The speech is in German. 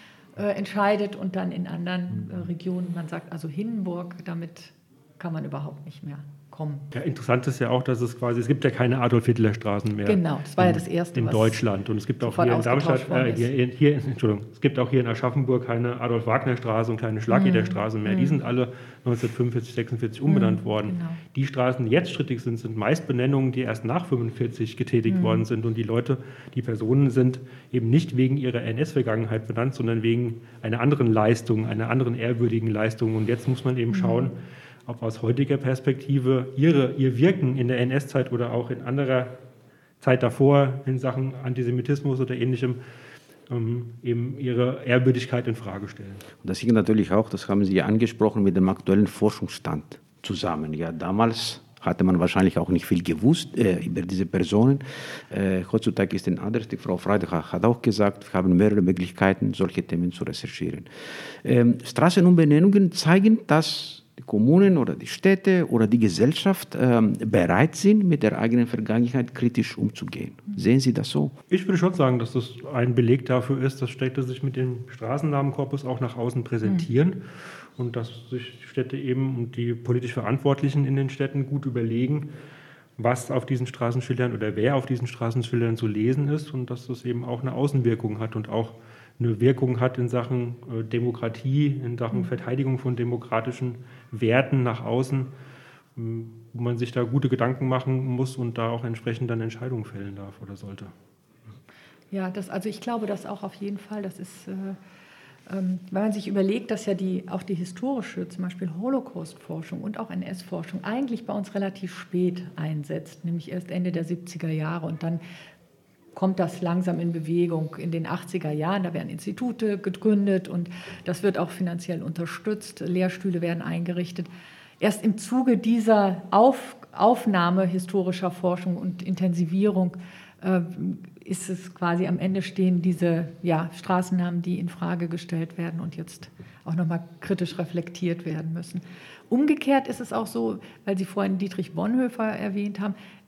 äh, entscheidet und dann in anderen äh, Regionen, man sagt also Hindenburg, damit kann man überhaupt nicht mehr kommen. Ja, interessant ist ja auch, dass es quasi, es gibt ja keine Adolf-Hitler-Straßen mehr. Genau, das war in, ja das erste. In Deutschland. Und es gibt auch hier in Darmstadt, äh, hier, hier, Entschuldigung, es gibt auch hier in Aschaffenburg keine Adolf-Wagner-Straße und keine Schlageder-Straße mehr. Mhm. Die sind alle 1945, 46 umbenannt mhm, worden. Genau. Die Straßen, die jetzt strittig sind, sind meist Benennungen, die erst nach 45 getätigt mhm. worden sind. Und die Leute, die Personen sind eben nicht wegen ihrer NS-Vergangenheit benannt, sondern wegen einer anderen Leistung, einer anderen ehrwürdigen Leistung. Und jetzt muss man eben mhm. schauen, ob aus heutiger Perspektive ihre, ihr Wirken in der NS-Zeit oder auch in anderer Zeit davor in Sachen Antisemitismus oder ähnlichem ähm, eben ihre Ehrwürdigkeit in Frage stellen. Und das hängt natürlich auch, das haben Sie ja angesprochen, mit dem aktuellen Forschungsstand zusammen. Ja, damals hatte man wahrscheinlich auch nicht viel gewusst äh, über diese Personen. Äh, heutzutage ist es anders. Die Frau Freitag hat auch gesagt, wir haben mehrere Möglichkeiten, solche Themen zu recherchieren. Ähm, Straßenumbenennungen zeigen, dass die Kommunen oder die Städte oder die Gesellschaft ähm, bereit sind, mit der eigenen Vergangenheit kritisch umzugehen. Sehen Sie das so? Ich würde schon sagen, dass das ein Beleg dafür ist, dass Städte sich mit dem Straßennamenkorpus auch nach außen präsentieren mhm. und dass sich Städte eben und die politisch Verantwortlichen in den Städten gut überlegen, was auf diesen Straßenschildern oder wer auf diesen Straßenschildern zu lesen ist und dass das eben auch eine Außenwirkung hat und auch eine Wirkung hat in Sachen äh, Demokratie, in Sachen mhm. Verteidigung von demokratischen Werten nach außen, ähm, wo man sich da gute Gedanken machen muss und da auch entsprechend dann Entscheidungen fällen darf oder sollte. Ja, das, also ich glaube das auch auf jeden Fall. Das ist, äh, ähm, wenn man sich überlegt, dass ja die, auch die historische, zum Beispiel Holocaust-Forschung und auch NS-Forschung eigentlich bei uns relativ spät einsetzt, nämlich erst Ende der 70er Jahre und dann kommt das langsam in Bewegung. In den 80er Jahren, da werden Institute gegründet und das wird auch finanziell unterstützt. Lehrstühle werden eingerichtet. Erst im Zuge dieser Auf, Aufnahme historischer Forschung und Intensivierung äh, ist es quasi am Ende stehen diese ja, Straßennamen, die in Frage gestellt werden und jetzt auch nochmal kritisch reflektiert werden müssen. Umgekehrt ist es auch so, weil Sie vorhin Dietrich Bonhoeffer erwähnt haben,